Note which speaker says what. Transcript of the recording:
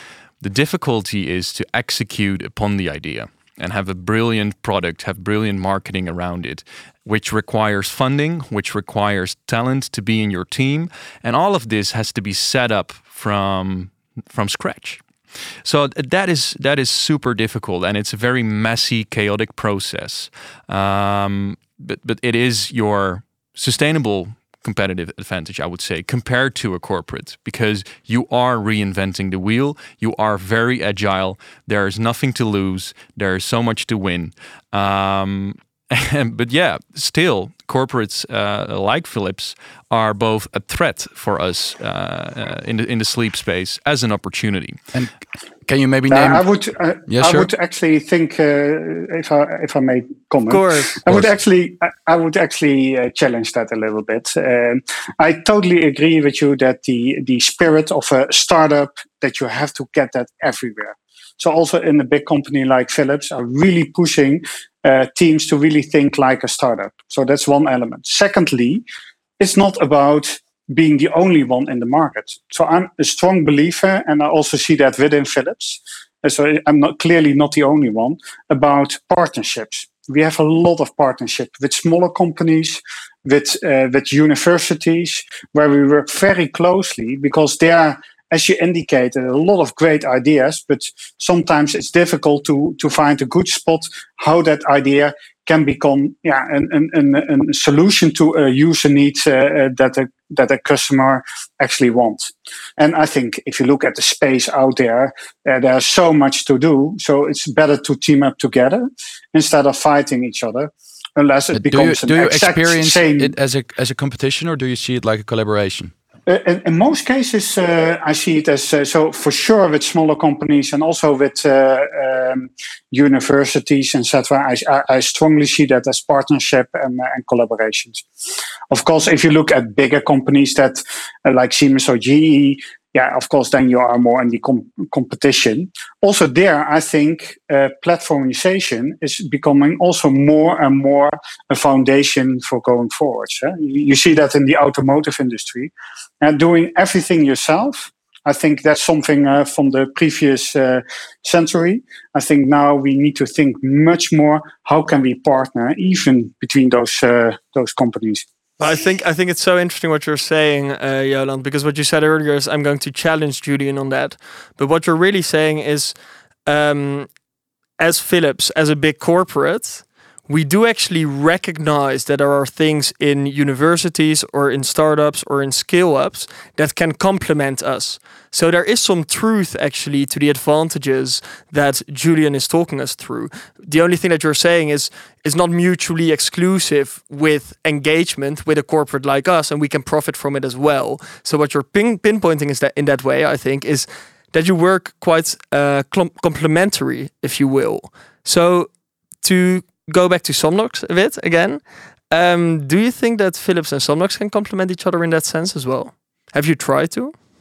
Speaker 1: the difficulty is to execute upon the idea and have a brilliant product, have brilliant marketing around it, which requires funding, which requires talent to be in your team, and all of this has to be set up from from scratch. So that is that is super difficult, and it's a very messy, chaotic process. Um, but but it is your sustainable competitive advantage, I would say, compared to a corporate, because you are reinventing the wheel. You are very agile. There is nothing to lose. There is so much to win. Um, but yeah, still, corporates uh, like Philips are both a threat for us uh, uh, in the in the sleep space as an opportunity.
Speaker 2: And can you maybe name?
Speaker 3: I would. Uh,
Speaker 2: yeah,
Speaker 3: I
Speaker 2: sure.
Speaker 3: would actually think uh, if I if I may comment.
Speaker 4: Of course.
Speaker 3: I would actually I, I would actually uh, challenge that a little bit. Um, I totally agree with you that the the spirit of a startup that you have to get that everywhere. So also in a big company like Philips are really pushing uh, teams to really think like a startup. So that's one element. Secondly, it's not about being the only one in the market. So I'm a strong believer, and I also see that within Philips. So I'm not clearly not the only one about partnerships. We have a lot of partnership with smaller companies, with uh, with universities, where we work very closely because they are as you indicated, a lot of great ideas, but sometimes it's difficult to to find a good spot how that idea can become yeah an, an, an, a solution to a user need uh, uh, that a that a customer actually wants. And I think if you look at the space out there, uh, there's so much to do. So it's better to team up together instead of fighting each other. Unless it becomes
Speaker 2: do you, do you experience
Speaker 3: same.
Speaker 2: it as a as a competition, or do you see it like a collaboration?
Speaker 3: Uh, in, in, most cases, uh, I see it as uh, so for sure with smaller companies and also with um, universities, etc. I, I, strongly see that as partnership and, and, collaborations. Of course, if you look at bigger companies that like Siemens or GE, yeah, of course, then you are more in the com- competition. Also, there, I think uh, platformization is becoming also more and more a foundation for going forward. You, see that in the automotive industry, and doing everything yourself. I think that's something uh, from the previous uh, century. I think now we need to think much more. How can we partner, even between those uh, those companies?
Speaker 4: I think I think it's so interesting what you're saying, uh, because what you said earlier is I'm going to challenge Julian on that. But what you're really saying is, um, as Philips, as a big corporate, we do actually recognize that there are things in universities or in startups or in scale ups that can complement us. So there is some truth actually to the advantages that Julian is talking us through. The only thing that you're saying is is not mutually exclusive with engagement with a corporate like us and we can profit from it as well. So what you're pin- pinpointing is that in that way I think is that you work quite uh, complementary if you will. So to go back to Somnox a bit again. Um, do you think that Philips and Somnox can complement each other in that sense as well? Have you tried to?